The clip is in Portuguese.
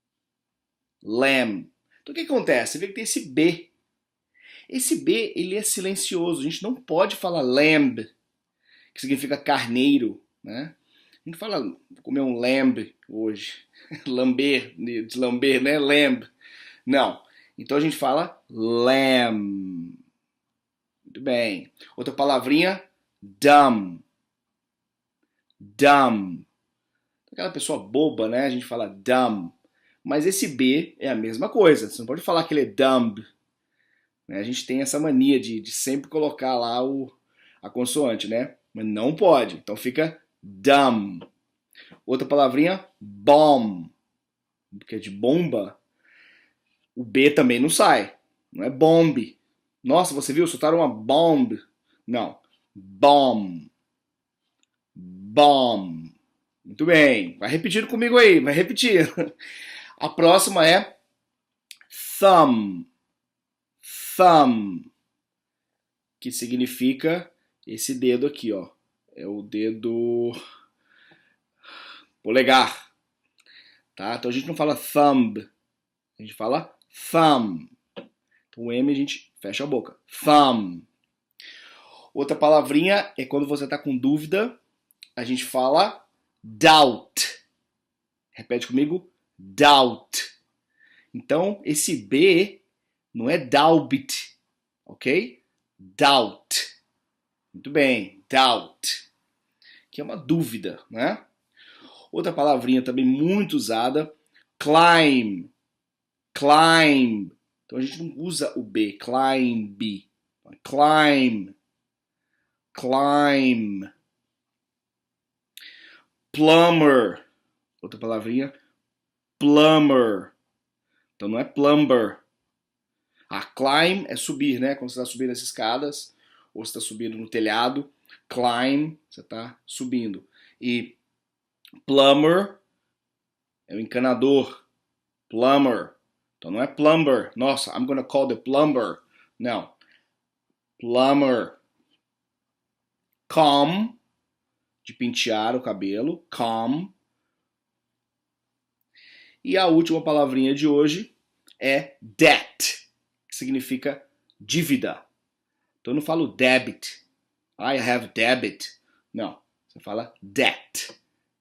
Lamb. Então o que acontece? Você vê que tem esse B. Esse B, ele é silencioso. A gente não pode falar lamb, que significa carneiro, né? A gente fala, vou comer um lamb hoje. Lamber, de lamber, né? Lamb. Não. Então a gente fala lamb. Muito bem. Outra palavrinha, dumb. Dumb aquela pessoa boba, né? A gente fala dumb. Mas esse B é a mesma coisa. Você não pode falar que ele é dumb. né? A gente tem essa mania de, de sempre colocar lá o, a consoante, né? Mas não pode. Então fica dumb. Outra palavrinha, bomb, que é de bomba. O B também não sai. Não é bomb. Nossa, você viu? Soltaram uma bomb. Não. Bomb. Bomb. Muito bem. Vai repetindo comigo aí, vai repetir. A próxima é thumb. Thumb. Que significa esse dedo aqui, ó. É o dedo polegar. Tá? Então a gente não fala thumb. A gente fala thumb. Então o M a gente fecha a boca. Thumb. Outra palavrinha é quando você tá com dúvida, a gente fala doubt. Repete comigo, doubt. Então, esse B não é doubt, ok? Doubt. Muito bem, doubt. Que é uma dúvida, né? Outra palavrinha também muito usada, climb. Climb. Então a gente não usa o B, climb. Climb. Climb plumber. Outra palavrinha, plumber. Então não é plumber. A climb é subir, né? Quando você está subindo as escadas, ou você está subindo no telhado, climb, você está subindo. E plumber é o encanador. Plumber. Então não é plumber. Nossa, I'm gonna call the plumber. Não. Plumber. Calm de pentear o cabelo, calm. E a última palavrinha de hoje é debt, que significa dívida. Então eu não falo debit. I have debit. Não, você fala debt.